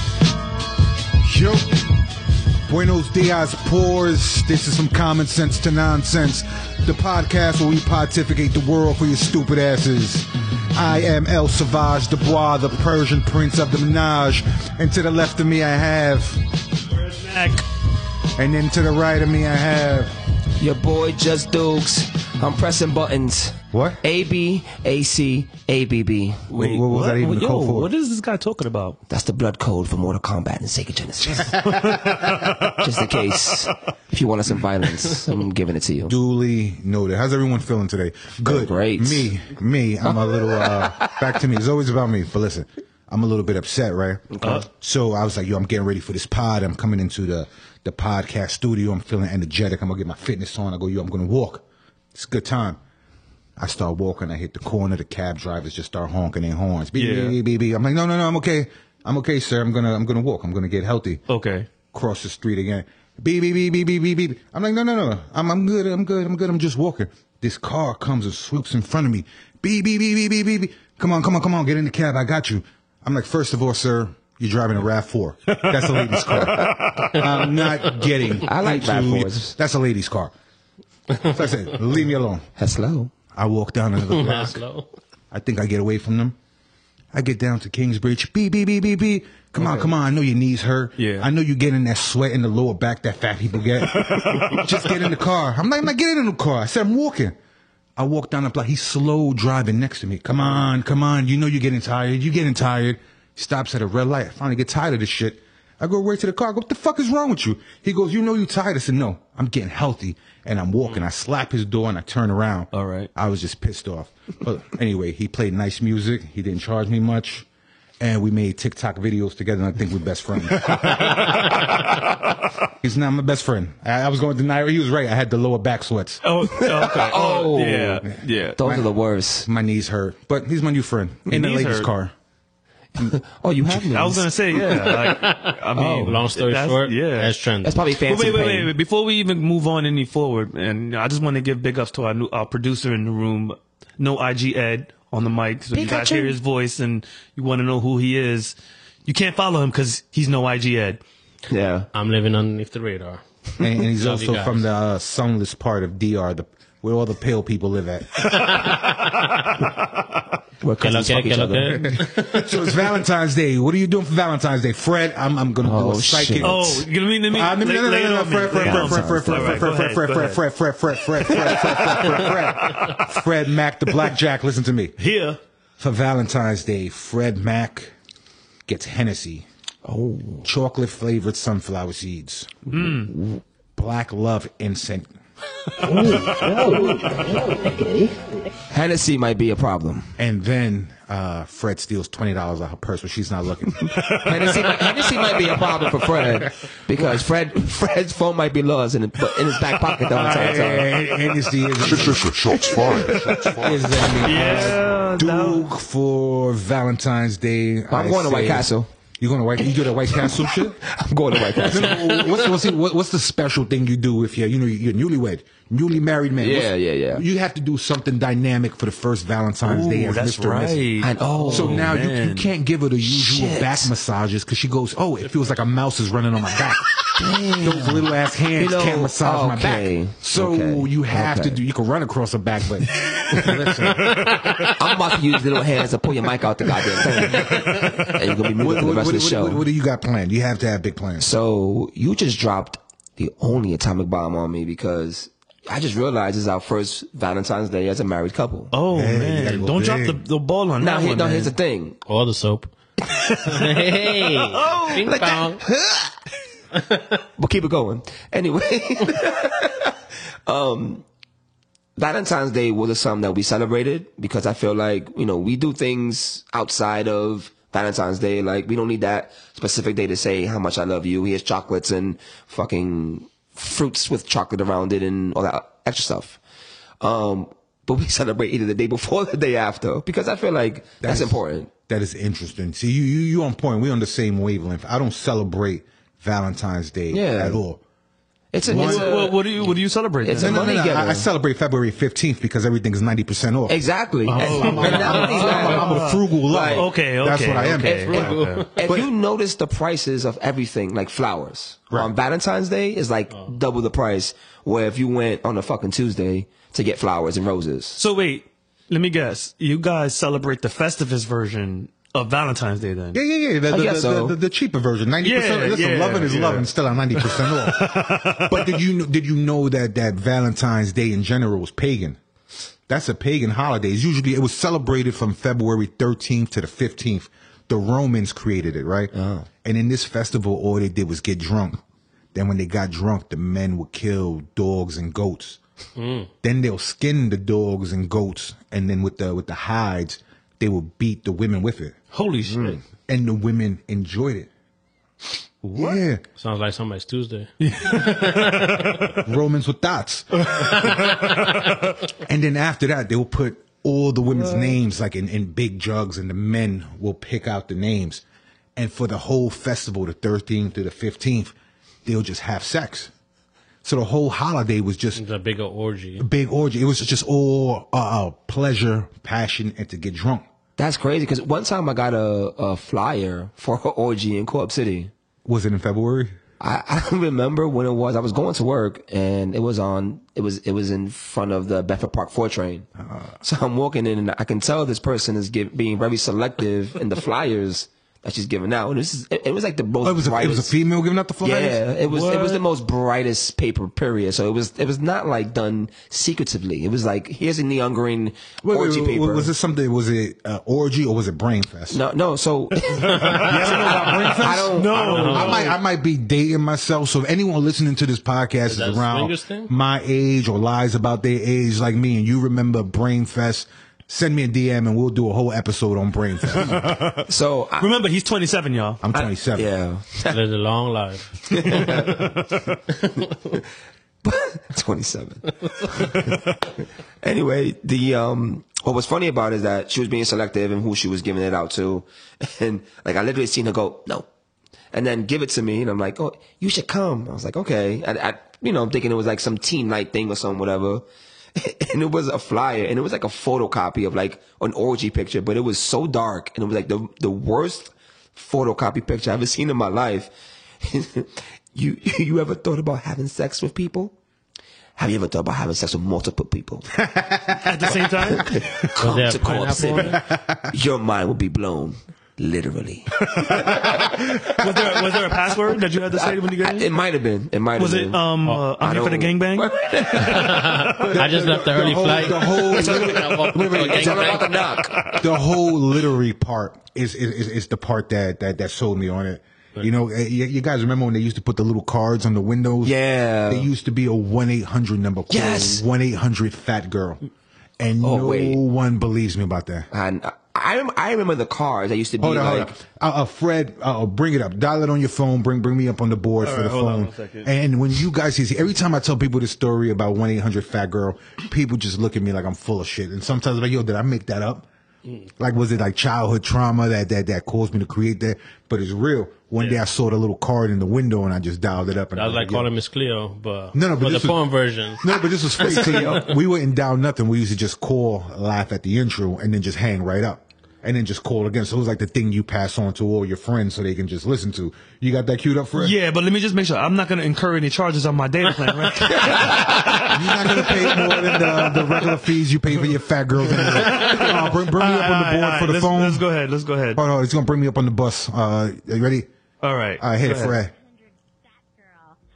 Yo. Buenos dias, pores. This is from common sense to nonsense. The podcast where we pontificate the world for your stupid asses. I am El Savage Dubois, the Persian prince of the menage. And to the left of me, I have. And then to the right of me, I have. Your boy Just Dukes. I'm pressing buttons. What? A B A C A B B. Wait, what was that even Yo, code for? what is this guy talking about? That's the blood code for Mortal Kombat and Sega Genesis. Just in case, if you want us some violence, I'm giving it to you. Duly noted. How's everyone feeling today? Good. Great. Me, me. I'm a little uh, back to me. It's always about me. But listen, I'm a little bit upset, right? Uh, So I was like, yo, I'm getting ready for this pod. I'm coming into the the podcast studio. I'm feeling energetic. I'm gonna get my fitness on. I go, yo, I'm gonna walk. It's a good time. I start walking. I hit the corner. The cab drivers just start honking their horns. Beep, Yeah. beep, beep, beep, beep. I'm like, no, no, no. I'm okay. I'm okay, sir. I'm gonna I'm gonna walk. I'm gonna get healthy Okay. cross the street again. Beep, beep, beep, beep, beep, beep, beep. I'm like, no, no, no. I'm, I'm good. I'm good. I'm good. I'm just walking. This car comes and swoops in front of me. Beep, beep, beep, beep, beep, beep, beep. Come on, come on, come on. Get in the cab. I got you. I'm like, first of all, sir, you're driving a RAV4. That's a lady's car. I'm not getting. I like into- RAV4s. That's a lady's car. So I said, leave me alone. That's low. I walk down another block. I think I get away from them. I get down to Kingsbridge. Beep, beep, beep, beep, beep. Come on, come on. I know your knees hurt. Yeah. I know you getting that sweat in the lower back that fat people get. Just get in the car. I'm not, I'm not getting in the car. I said, I'm walking. I walk down the block. He's slow driving next to me. Come on, come on. You know you're getting tired. You're getting tired. He stops at a red light. I finally get tired of this shit. I go right to the car. I go, what the fuck is wrong with you? He goes, you know you tired. I said, no, I'm getting healthy and I'm walking. I slap his door and I turn around. All right. I was just pissed off. But anyway, he played nice music. He didn't charge me much. And we made TikTok videos together, and I think we're best friends. He's not my best friend. I, I was going to deny it. He was right. I had the lower back sweats. Oh, okay. Oh. yeah, yeah. Those are the worst. My knees hurt. But he's my new friend in the knees lady's hurt. car. Oh, you have me. I was gonna say, yeah. Like, I mean, Long story that's- short, yeah. that's trending. That's probably But fancy wait, wait, pain. wait, wait. Before we even move on any forward, and I just want to give big ups to our new our producer in the room, no IG Ed on the mic. So you guys Pikachu. hear his voice, and you want to know who he is. You can't follow him because he's no IG Ed. Yeah. I'm living underneath the radar. And, and he's Love you also guys. from the uh, sunless part of DR, the, where all the pale people live at. We're Que lo cousins, que, fuck que each lo other. que. so it's Valentine's Day. What are you doing for Valentine's Day? Fred, I'm, I'm going to Oh, do a psychic. shit. Oh, you know what I mean? I mean, Uh, no, lay- no, no, lay it no, no, on me, Fred, lay it Fred, on Fred, me. Fred, All right, Fred, Fred, Fred, Fred, go ahead, go ahead. Fred, Fred, Fred, Fred, Fred, Fred, Fred, Fred, Fred, Fred. Fred Mac, the blackjack, listen to me. Here, For Valentine's Day, Fred Mac gets Hennessy, Oh, chocolate flavored sunflower seeds, black love incense. Hennessy might be a problem. And then uh, Fred steals twenty dollars out of her purse when she's not looking. Hennessy, Hennessy might be a problem for Fred because Fred Fred's phone might be lost in, in his back pocket the entire time. Hennessy is, Shots fired. Shots fired. is an Yeah, Duke for Valentine's Day. I'm I going to White say- Castle. You going to White? You do that White Castle shit? I'm going to White Castle. what's, what's, what- what's the special thing you do if you're, you know, you're newlywed, newly married man? Yeah, What's- yeah, yeah. You have to do something dynamic for the first Valentine's Day Ooh, as that's Mr. and Mrs. right. And oh, So now you, you man. can't give her the usual Shit. back massages because she goes, oh, it feels like a mouse is running on my back. Those little ass hands You know, can't massage my okay, back. So okay, you have to okay. do, you can run across her back, but I'm about to use little hands to pull your mic out the goddamn thing, and you're gonna be what, muted for the what, rest what- of the show. what- what do you got planned? You have to have big plans. so you just dropped the only atomic bomb on me because I just realized it's our first Valentine's Day as a married couple. Oh you gotta man, go don't drop big. the, the ball on now, that here, one. now man. here's the thing. All the soap. hey, ping pong. But keep it going. Anyway, um, Valentine's Day was a something that we celebrated because I feel like, you know, we do things outside of Valentine's Day. Like, we don't need that specific day to say how much I love you. Here's chocolates and fucking fruits with chocolate around it and all that extra stuff. Um, but we celebrate either the day before or the day after because I feel like that's is- important. That is interesting. See, you, you, you on point. We're on the same wavelength. I don't celebrate Valentine's Day Yeah. at all. It's a, What, it's a- what, what do you what do you celebrate? It's then? a No, no, money no, getter. I, I celebrate February 15th because everything's 90% off. exactly. I'm, I'm- I'm a frugal lover. Right. Okay, That's okay, what I am. okay. If, Wow. if you notice the prices of everything, like flowers, on Valentine's Day is like Oh. double the price. Where if you went on a fucking Tuesday to get flowers and roses, So wait, let me guess. You guys celebrate the Festivus version of Valentine's Day then? Yeah, yeah, yeah. The, the, guess the, so. the, the cheaper version, ninety Yeah, percent. Listen, yeah, loving is yeah. loving, still at ninety percent off. but did you kn- did you know that that Valentine's Day in general is pagan? That's a pagan holiday. It's usually it was celebrated from February thirteenth to the fifteenth. The Romans created it, right? Oh. And in this festival, all they did was get drunk. Then when they got drunk, the men would kill dogs and goats. Hmm. Then they'll skin the dogs and goats, and then with the with the hides, they will beat the women with it Hmm. Holy shit. and the women enjoyed it. What? Yeah, Sounds like somebody's Tuesday. Romans with dots. and then after that, they will put all the women's names like in, in big jugs, and the men will pick out the names. And for the whole festival, the 13th to the 15th, they'll just have sex. So the whole holiday was just It's a big old orgy. big orgy. It was just all uh, uh, pleasure, passion, and to get drunk. that's crazy. Because one time I got a, a flyer for an orgy in Co-op City. Was it in February? I, I don't remember when it was. I was going to work and it was on, it was, it was in front of the Bedford Park 4 train. Uh-huh. So I'm walking in and I can tell this person is give, being very selective in the flyers that she's giving out. And this is, it, it was like the most Oh, it was a, it was a brightest. female giving out the flyers. yeah, it was it was the most brightest paper period. So it was it was not like done secretively. It was like here's a neon green Wait, wait, orgy wait, paper. Was it something? Was it uh, orgy or was it brain fest? no, no. So I don't. No. I don't Uh-huh. I might I might be dating myself. So if anyone listening to this podcast is, that a around swingers thing? my age or lies about their age like me, and you remember Brain Fest, send me a DM and we'll do a whole episode on Brain Fest. So I, Remember, he's 27, y'all. I'm 27. yeah, Live a long life. twenty seven. anyway, the um, what was funny about it is that she was being selective in who she was giving it out to, and like I literally seen her go no, and then give it to me, and I'm like, oh, you should come. I was like, okay, I, I you know, I'm thinking it was like some teen night thing or something, whatever. And it was a flyer, and it was like a photocopy of like an orgy picture, but it was so dark, and it was like the the worst photocopy picture I've ever seen in my life. you you ever thought about having sex with people? Have you ever thought about having sex with multiple people? At the same time? Was Come there to a pineapple Co-op on City. it? Your mind will be blown, literally. was, there, was there a password that you had to say when you I- got it in? might have been. It might Was have it, Mm-hmm. been. um, Oh, uh, I'm here for the gangbang? I just left the early whole, flight. The whole, It's all about the Gangbang. knock. the whole literary part is is, is is the part that, that that sold me on it. You know, eh, you, you guys remember when they used to put the little cards on the windows? Yeah. There used to be a 1 800 number called Yes. 1 800 Fat Girl. And Oh, no wait. one believes me about that. And I- I, rem- I remember the cars. I used to be Hold on, like, hold on. Uh, uh, Fred, uh, uh, bring it up. Dial it on your phone. Bring bring me up on the board for the hold on phone. one second. and when you guys see, every time I tell people this story about 1 800 Fat Girl, people just look at me like I'm full of shit. And sometimes I'm like, yo, did I make that up? Mm. Like, was it like childhood trauma that, that, that caused me to create that? But it's real. One day I saw the little card in the window and I just dialed it up. And I was like yo. calling Miss Cleo, but No, no, but for the this was- porn version. No, but this was free. So we wouldn't down nothing. We used to just call live at the intro and then just hang right up. And then just call again. So it was like the thing you pass on to all your friends so they can just listen to. You got that queued up, Fred? Yeah, but let me just make sure. I'm not going to incur any charges on my data plan, right? You're not going to pay more than the, the regular fees you pay for your fat girls. Anyway. Uh, bring, bring me up on the board for the let's, phone. Let's go ahead. Let's go ahead. Hold on, it's going to bring me up on the bus. Uh, you ready? All right. All right, hit it, Go ahead. Fred. girl,